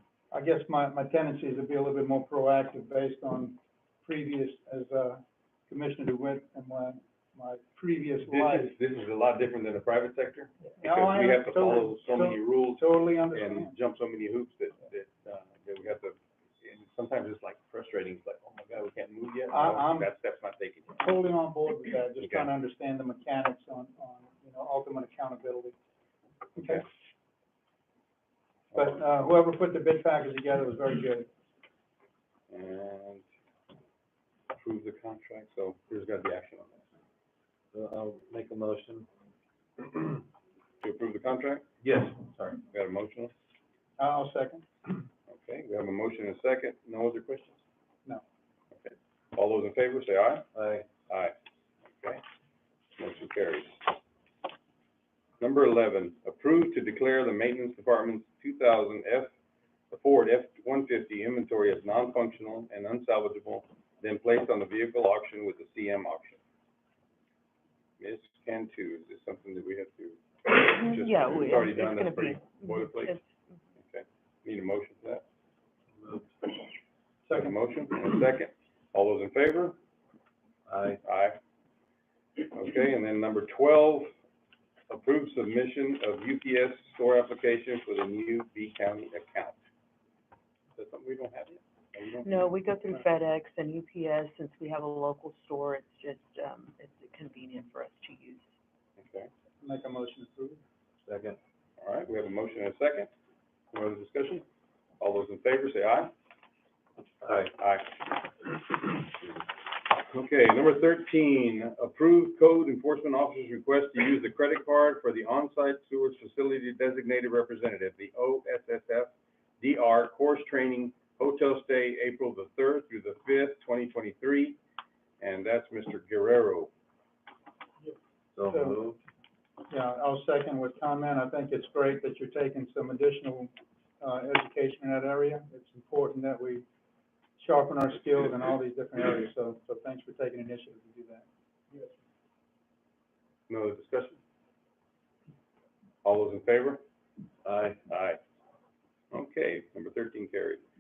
I guess my, my tendency is to be a little bit more proactive based on previous, as a commissioner who went in my, my previous life. This is, this is a lot different than the private sector, No, because I we have to totally- follow so many rules Totally and understand. jump so many hoops that, that, uh, that we have to, and sometimes it's like frustrating, it's like, oh my God, we can't move yet. I- No, I'm- That step's not taken. Totally on board with that, just Okay. trying to understand the mechanics on, on, you know, ultimate accountability. Okay, but, uh, whoever put the bid package together was very good. And approve the contract, so there's gotta be action on that. So I'll make a motion. To approve the contract, Yes, sorry. we got a motion, I'll second. okay, we have a motion and a second, no other questions? No. Okay, all those in favor, say aye. Aye. Aye. Okay, motion carries. Number eleven, approve to declare the maintenance department's two thousand F, the Ford F one fifty inventory as non-functional and unsalvageable, then placed on the vehicle auction with the CM auction. Ms. Cantu, is this something that we have to? just- Yeah, we, It's already it's done, gonna that's be. pretty boilerplate, it's- okay. Need a motion for that? Second Second, motion, and a second. All those in favor? Aye. Aye. Okay, and then number twelve, approve submission of UPS store application for the new B County account. Is that something we don't have yet? Or we don't- No, we go through FedEx and UPS, since we have a local store, it's just, um, it's convenient for us to use. Okay, make a motion to approve. Second. all right, we have a motion and a second. No other discussion? All those in favor, say aye. Aye. Aye. Okay, number thirteen, approve code enforcement officer's request to use the credit card for the on-site sewage facility designated representative, the OSSF DR course training, hotel stay April the third through the fifth, twenty twenty-three, and that's Mr. Guerrero. So So- moved. Yeah, I'll second with comment. I think it's great that you're taking some additional, uh, education in that area. It's important that we sharpen our skills in all these different areas, so, so thanks for taking initiative to do that. No other discussion? All those in favor? Aye. Aye. Okay, number thirteen carried.